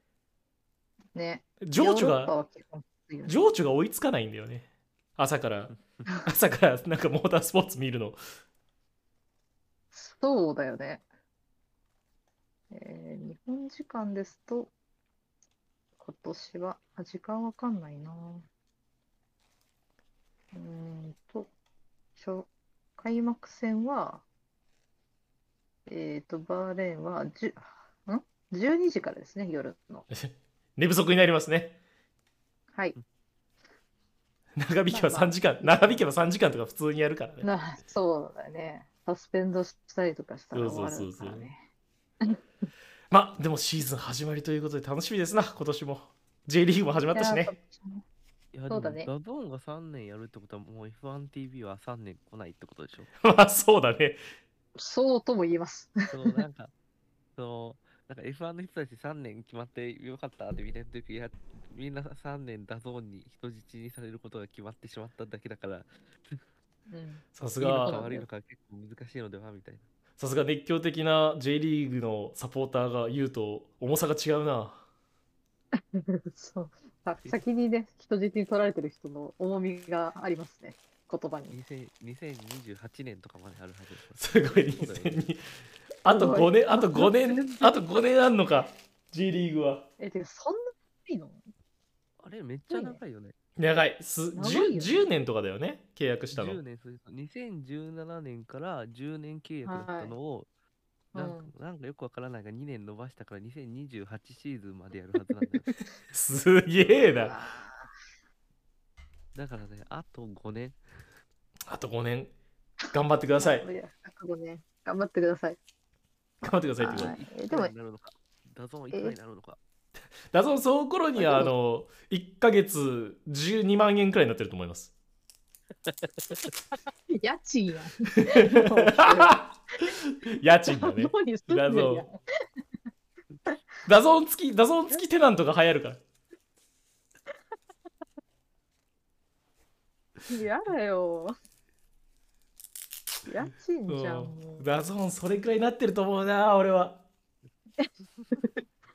ね。情緒ヨーロッパが、は基本強いよね情緒が追いつかないんだよね。朝 から、朝からなんかモータースポーツ見るの。 そうだよね。えー日本時間ですと、今年は、あ、時間わかんないな。うーんと、初開幕戦は、えっと、バーレーンは、じゅ、ん ?12 時からですね、夜の。寝不足になりますね。はい。長引けばまあまあ3時間、長引けば3時間とか普通にやるからね。な、そうだね。サスペンドしたりとかしたらそうそう終わるそうそうからね。まあ、でもシーズン始まりということで楽しみですな、今年も。J リーグも始まったしいやねー。いやでそもうだダねゾーンが3年やるってことはもう F1TV は3年来ないってこ とでしょ まあ、そうだね。そうとも言います。そのなんか、そのなんか F1 の人たち3年決まってよかったってみんな言ってるけどいやみんな3年ダゾーンに人質にされることが決まってしまっただけだから、うんさすいいのかが、悪いのか結構難しいのではみたいな。さすが熱狂的な J リーグのサポーターが言うと重さが違うな。 そうさ先にね、人質に取られてる人の重みがありますね、言葉に。 2000 2028年とかまであるはずです。すごい、そうだよね2002。あと5年、あと5年、あと5年あんのか、J リーグは。え、てか、そんなにいいのあれめっちゃ長いよね。長いす長い 10, よね10年とかだよね、契約したの10。年そうそう2017年から10年契約だったのを、はいなんかなんかよくわからないが2年延ばしたから2028シーズンまでやるはずなんだ よ。すげえな。だからね、あと5年。あと5年、頑張ってください。いや覚悟ね、頑張ってください。頑張ってくださいってことはいいでくらもになるのか。ダゾーンいくらになるのか。だぞその頃にはああでの1ヶ月12万円くらいになってると思います。家賃やん。 家賃だ ねど。こに住んでるやんだ。ダゾーン付き、ダゾーン付きテナントが流行るから。やだよ。家賃じゃん。もううんダゾーンそれくらいになってると思うな、俺は。